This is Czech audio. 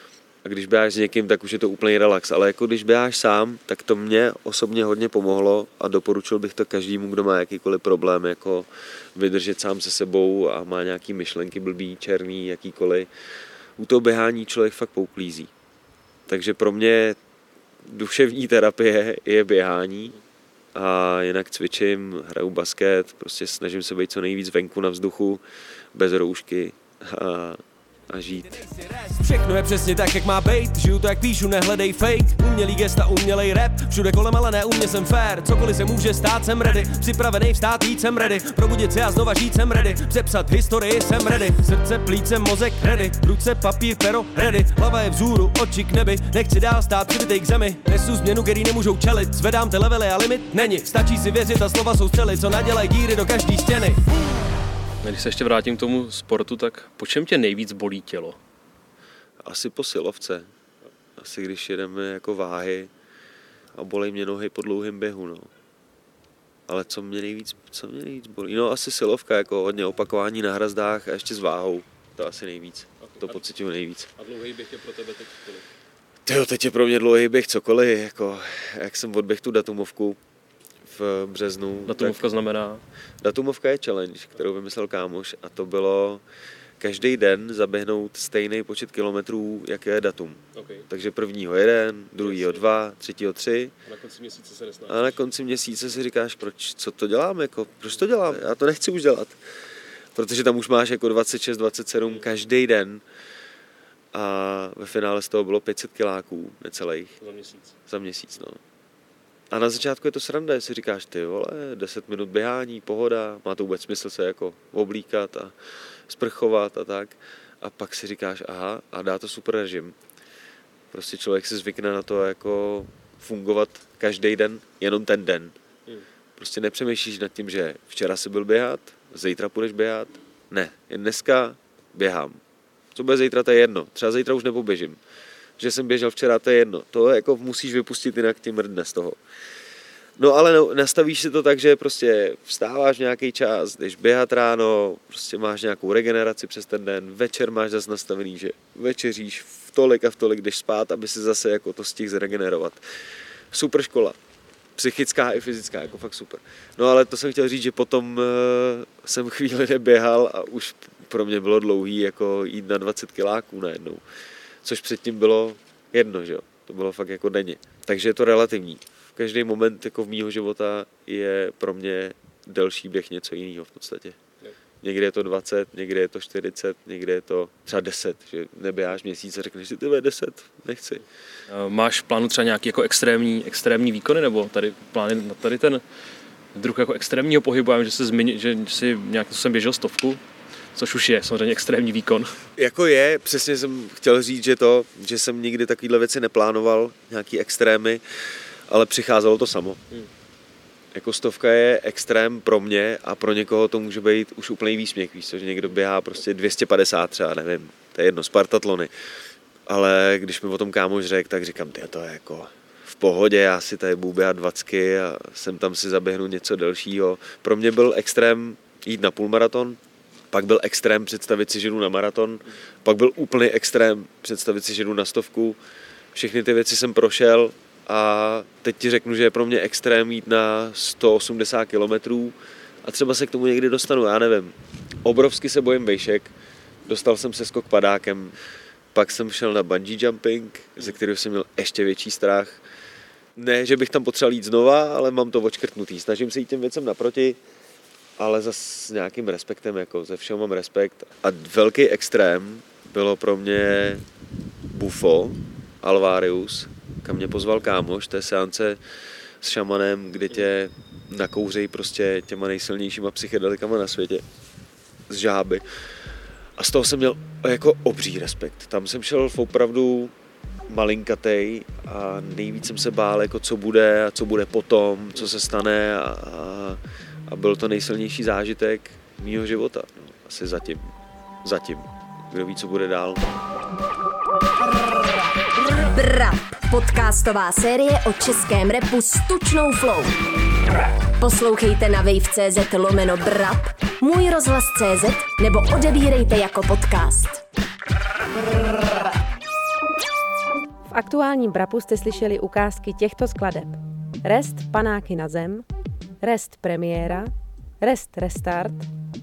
A když běháš s někým, tak už je to úplný relax. Ale jako když běháš sám, tak to mě osobně hodně pomohlo a doporučil bych to každému, kdo má jakýkoliv problém, jako vydržet sám se sebou a má nějaký myšlenky blbý, černý, jakýkoliv. U toho běhání člověk fakt pouklízí. Takže pro mě duševní terapie je běhání a jinak cvičím, hraju basket, prostě snažím se být co nejvíc venku na vzduchu, bez roušky a a žít. Všechno je přesně tak, jak má být, žiju to, jak píšu, nehledej fake. Umělý gesta, umělej rap, všude kolem, ale ne u mě jsem fair. Cokoliv se může stát, jsem ready, připravený vstát, jít jsem ready, probudit se a znova žít jsem ready, přepsat historii jsem ready, srdce, plíce, mozek ready, ruce, papír, pero ready, hlava je vzhůru, oči k nebi, nechci dál stát přibitej k zemi, nesu změnu, který nemůžou čelit, zvedám ty levely a limit není, stačí si věřit a slova jsou střely, co nadělají díry do každý stěny. Když se ještě vrátím k tomu sportu, tak po čem tě nejvíc bolí tělo? Asi po silovce. Asi když jedeme jako váhy a bolí mě nohy po dlouhém běhu, no. Ale co mě nejvíc, co mě nejvíc bolí? No asi silovka, jako hodně opakování na hrazdách a ještě s váhou. To asi nejvíc. Okay. To pocituju nejvíc. A dlouhý běh je pro tebe teď kolik? Tyjo, teď je pro mě dlouhý běh cokoliv, jako jak jsem odběh tu datumovku, v březnu. Datumovka tak znamená? Datumovka je challenge, kterou vymyslel kámoš a to bylo, každý den zaběhnout stejný počet kilometrů, jaké je datum. Okay. Takže prvního jeden, druhýho dva, třetího tři. A na konci měsíce se nesnáš. A na konci měsíce si říkáš, proč, co to dělám, jako, proč to dělám, já to nechci už dělat. Protože tam už máš jako 26, 27 každý den a ve finále z toho bylo 500 kiláků necelých. Za měsíc. Za měsíc, no. A na začátku je to sranda, si říkáš, ty vole, 10 minut běhání, pohoda, má to vůbec smysl se jako oblíkat a sprchovat a tak. A pak si říkáš, aha, a dá to super režim. Prostě člověk si zvykne na to jako fungovat každý den, jenom ten den. Prostě nepřemýšlíš nad tím, že včera si byl běhat, zítra půjdeš běhat. Ne, jen dneska běhám. Co bude zítra, to je jedno. Třeba zítra už nepoběžím. Že jsem běžel včera, to je jedno. To jako musíš vypustit, jinak ti mrdne z toho. No ale no, nastavíš si to tak, že prostě vstáváš nějaký čas, jdeš běhat ráno, prostě máš nějakou regeneraci přes ten den, večer máš zase nastavený, že večeříš v tolik a v tolik jdeš spát, aby si zase jako to stihl zregenerovat. Super škola. Psychická i fyzická, jako fakt super. No ale to jsem chtěl říct, že potom uh, jsem chvíli neběhal a už pro mě bylo dlouhý jako jít na 20 kiláků najednou. Což předtím bylo jedno, že jo. To bylo fakt jako denně. Takže je to relativní každý moment jako v mýho života je pro mě delší běh něco jiného v podstatě. Někdy je to 20, někdy je to 40, někdy je to třeba 10, že neběháš měsíc a řekneš si, ty 10, nechci. Máš v plánu třeba nějaký jako extrémní, extrémní výkony, nebo tady plány na tady ten druh jako extrémního pohybu, já vím, že, se zmíní, že si nějak jsem běžel stovku, což už je samozřejmě extrémní výkon. Jako je, přesně jsem chtěl říct, že to, že jsem nikdy takovýhle věci neplánoval, nějaký extrémy, ale přicházelo to samo. Hmm. Jako stovka je extrém pro mě a pro někoho to může být už úplný výsměch, víš že někdo běhá prostě 250 třeba, nevím, to je jedno, Spartatlony. Ale když mi o tom kámoš řekl, tak říkám, ty to je jako v pohodě, já si tady budu běhat 20 a sem tam si zaběhnu něco delšího. Pro mě byl extrém jít na půlmaraton, pak byl extrém představit si, že jdu na maraton, pak byl úplný extrém představit si, že jdu na stovku. Všechny ty věci jsem prošel, a teď ti řeknu, že je pro mě extrém jít na 180 km a třeba se k tomu někdy dostanu, já nevím. Obrovsky se bojím vejšek, dostal jsem se skok padákem, pak jsem šel na bungee jumping, ze kterého jsem měl ještě větší strach. Ne, že bych tam potřeboval jít znova, ale mám to očkrtnutý. Snažím se jít těm věcem naproti, ale za s nějakým respektem, jako ze všeho mám respekt. A velký extrém bylo pro mě Bufo, Alvarius, kam mě pozval kámoš, je seance s šamanem, kde tě nakouřej prostě těma nejsilnějšíma psychedelikama na světě z žáby. A z toho jsem měl jako obří respekt. Tam jsem šel opravdu malinkatej a nejvíc jsem se bál, jako co bude a co bude potom, co se stane a, a, a byl to nejsilnější zážitek mýho života. No, asi zatím. Zatím. Kdo ví, co bude dál. Brap, podcastová série o českém repu s tučnou flow. Poslouchejte na wave.cz lomeno Brap, můj rozhlas.cz nebo odebírejte jako podcast. V aktuálním Brapu jste slyšeli ukázky těchto skladeb. Rest Panáky na zem, Rest Premiéra, Rest Restart,